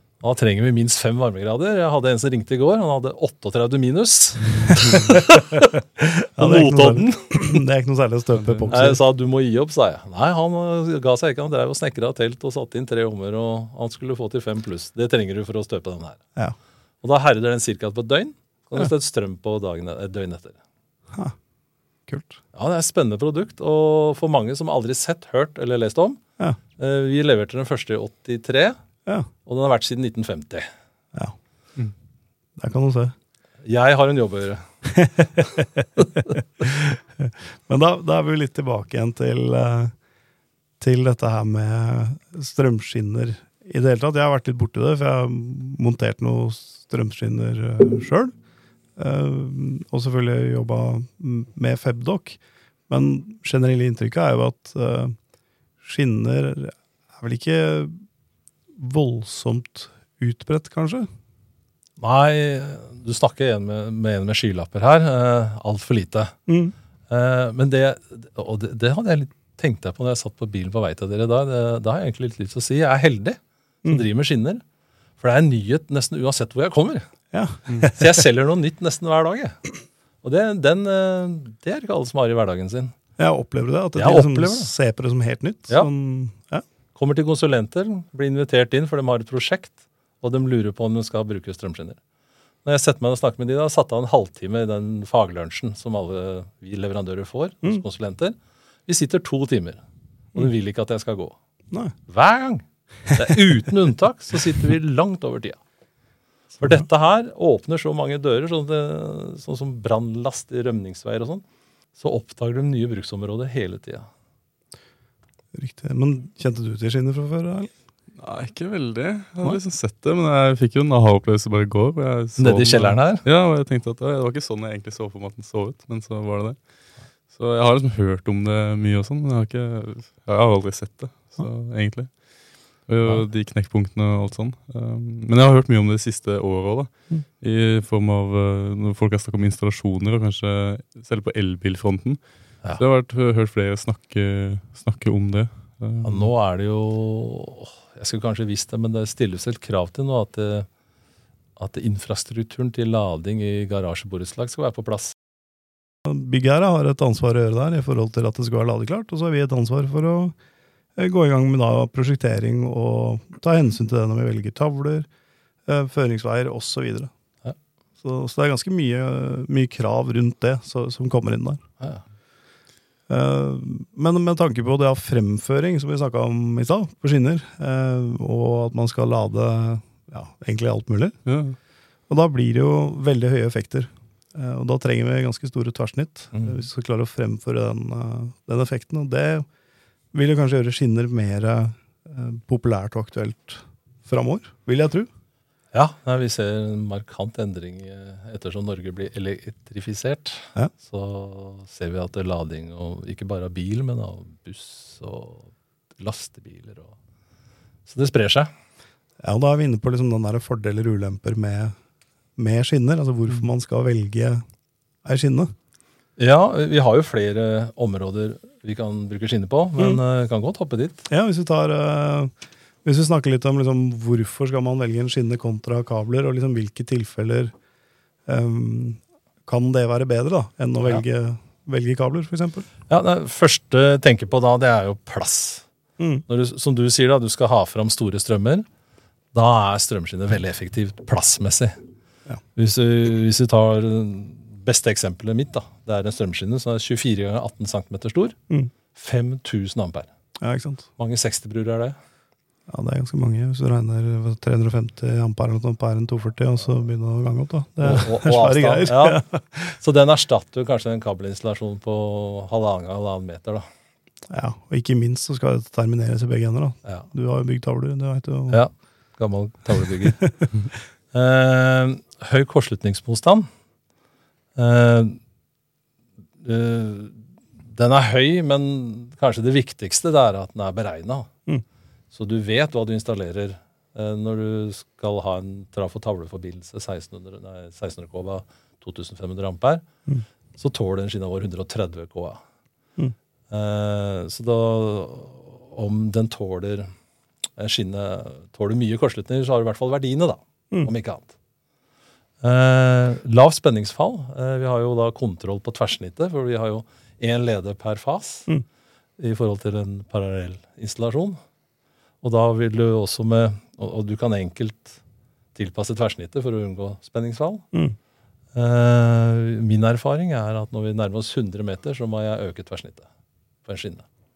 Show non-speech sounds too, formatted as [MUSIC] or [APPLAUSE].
Da trenger vi minst fem varmegrader. Jeg hadde en som ringte i går. Han hadde 38 minus. Ja, På det er ikke noe Notodden. særlig- [CLEARS THROAT] Det er ikke noe særlig å støpe Jeg epoxy. sa du må gi opp, sa jeg. Nei, han eh, ga seg ikke. Han drev og snekra telt og satte inn tre hummer, og han skulle få til fem pluss. Det trenger du for å støpe den her. Ja. Og da herder den cirka på et døgn. Kan Ja. du støtte strøm på dagen, et døgn etter. Kult. Ja, det er et spennende produkt, og for mange som aldri sett, hørt eller lest om. Ja. Eh, Vi leverte den første i 83, Ja. og den har vært siden 1950. ja. Mm. Der kan du se. Jeg har en jobb å gjøre. Men da, da er vi jo litt tilbake igjen til, eh, til dette her med strømskinner i det hele tatt. Jeg har vært litt borti det, for jeg har montert noen strømskinner sjøl. Og selvfølgelig jobba m- med Febdoc. Men generelle inntrykket er jo at eh, skinner er vel ikke voldsomt utbredt, kanskje? Nei, du snakker igjen med, med en med skylapper her. Eh, Altfor lite. Mm. Eh, men det, og det, det hadde jeg litt tenkt deg på når jeg satt på bilen på vei til dere. Da, det, da har jeg egentlig litt lyst til å si jeg er heldig som Mm. driver med skinner. For det er en nyhet nesten uansett hvor jeg kommer. Ja. Så jeg selger noe nytt nesten hver dag. Jeg. Og det, den, eh, det er ikke alle som har i hverdagen sin. Jeg opplever det. At Jeg de liksom opplever det. ser på det som helt nytt. Ja. Sånn, ja. Kommer til konsulenter, blir invitert inn for de har et prosjekt, og de lurer på om de skal bruke strømskinner. Når jeg setter meg og snakker med de, da, satte av en halvtime i den faglunsjen som alle vi leverandører får hos Mm. konsulenter. Vi sitter to timer, og de vil ikke at jeg skal gå. Nei. Hver gang! Det er uten unntak så sitter vi langt over tida. For dette her åpner så mange dører, sånn, det, sånn som brannlast i rømningsveier og sånn. Så oppdager de nye bruksområder hele tida. Riktig. Men kjente du til skinner fra før? Eller? Nei, ikke veldig. Jeg hadde liksom sett det, men jeg fikk jo en aha-opplevelse bare i går. hvor jeg så Nede i den. kjelleren her. Ja, og jeg tenkte at ja, det var ikke sånn jeg egentlig så for meg at den så ut, men så var det det. Så jeg har liksom hørt om det mye og sånn, men jeg har, ikke, jeg har aldri sett det, så egentlig. Og jo, de knekkpunktene og alt sånn. Um, Men jeg har hørt mye om det de siste året òg, da. Mm. I form av uh, når folk har snakket om installasjoner, og kanskje selv på elbilfronten. Så Ja. jeg har vært, hørt flere snakke, snakke om det. Um, Ja, nå er det jo åh, Jeg skulle kanskje visst det, men det stilles et krav til nå at, eh, at infrastrukturen til lading i garasjeborettslag skal være på plass. Byggherre har et ansvar å gjøre der i forhold til at det skal være ladeklart, og så har vi et ansvar for å eh, gå i gang med da prosjektering og ta hensyn til det når vi velger tavler, eh, føringsveier osv. Så, Ja. ja. så, så det er ganske mye, mye krav rundt det så, som kommer inn der. Ja, Eh, Men med tanke på det av fremføring, som vi snakka om i stad, på skinner, eh, og at man skal lade ja, egentlig alt mulig, ja. og da blir det jo veldig høye effekter. Eh, Og da trenger vi ganske store tversnitt Mm. eh, hvis vi skal klare å fremføre den, eh, den effekten. Og det vil jo kanskje gjøre skinner mer eh, populært og aktuelt framover, vil jeg tro. ja nei, vi ser en markant endring eh, ettersom Norge blir elektrifisert. Ja. Så ser vi at det er lading, og ikke bare av bil, men av buss og lastebiler. Og så det sprer seg. Ja, og da er vi inne på liksom den der fordeler og ulemper med, med skinner. Altså hvorfor man skal velge ei skinne. Ja, vi har jo flere områder vi kan bruke skinner på, men eh, kan godt hoppe dit. Ja, hvis vi tar eh, Hvis vi snakker litt om liksom, hvorfor skal man velge en skinne kontra kabler, og liksom, hvilke tilfeller eh, kan det være bedre da, enn å Ja. velge, velge kabler, f.eks.? Ja, Det første jeg tenker på da, det er jo plass. Mm. Når du, som du sier, da, du skal ha fram store strømmer. Da er strømskinner veldig effektivt plassmessig. Ja. Hvis, du, hvis vi tar det beste eksempelet mitt, da, det er en strømskinne som er 24 ganger 18 cm stor. Mm. 5000 ampere. Ja, ikke sant? Mange 60-bruer er det. Ja, det er ganske mange. Hvis du regner 350 ampere eller noe sånt per en 240, og så begynner du å gange opp, da. Det er og, svære greier. Ja. [LAUGHS] Så den erstatter jo kanskje en kabelinstallasjon på halvannen ganger halvannen meter. da. Ja, og ikke minst så skal det termineres i begge ender, da. Ja. Du har jo bygd tavler, det veit du. jo. Ja. Gammel tavlebygger. [LAUGHS] eh, høy kortslutningsmotstand. Eh, eh, den er høy, men kanskje det viktigste det er at den er beregna. Mm. Så du vet hva du installerer eh, når du skal ha en traf- og tavleforbindelse 1600, nei, 1600 kVA, 2500 ampere. Mm. Så tåler den skinna vår 130 kVA. Mm. Eh, så da om den tåler eh, skinnet tåler mye kortslutninger, så har du i hvert fall verdiene, da. Mm. Om ikke annet. Eh, lavt spenningsfall. Eh, vi har jo da kontroll på tverrsnittet, for vi har jo én leder per fas Mm. i forhold til en parallell installasjon. Og da vil du også med Og, og du kan enkelt tilpasse tverrsnittet for å unngå spenningsfall. Mm. Eh, min erfaring er at når vi nærmer oss 100 meter, så må jeg øke tverrsnittet på en skinne.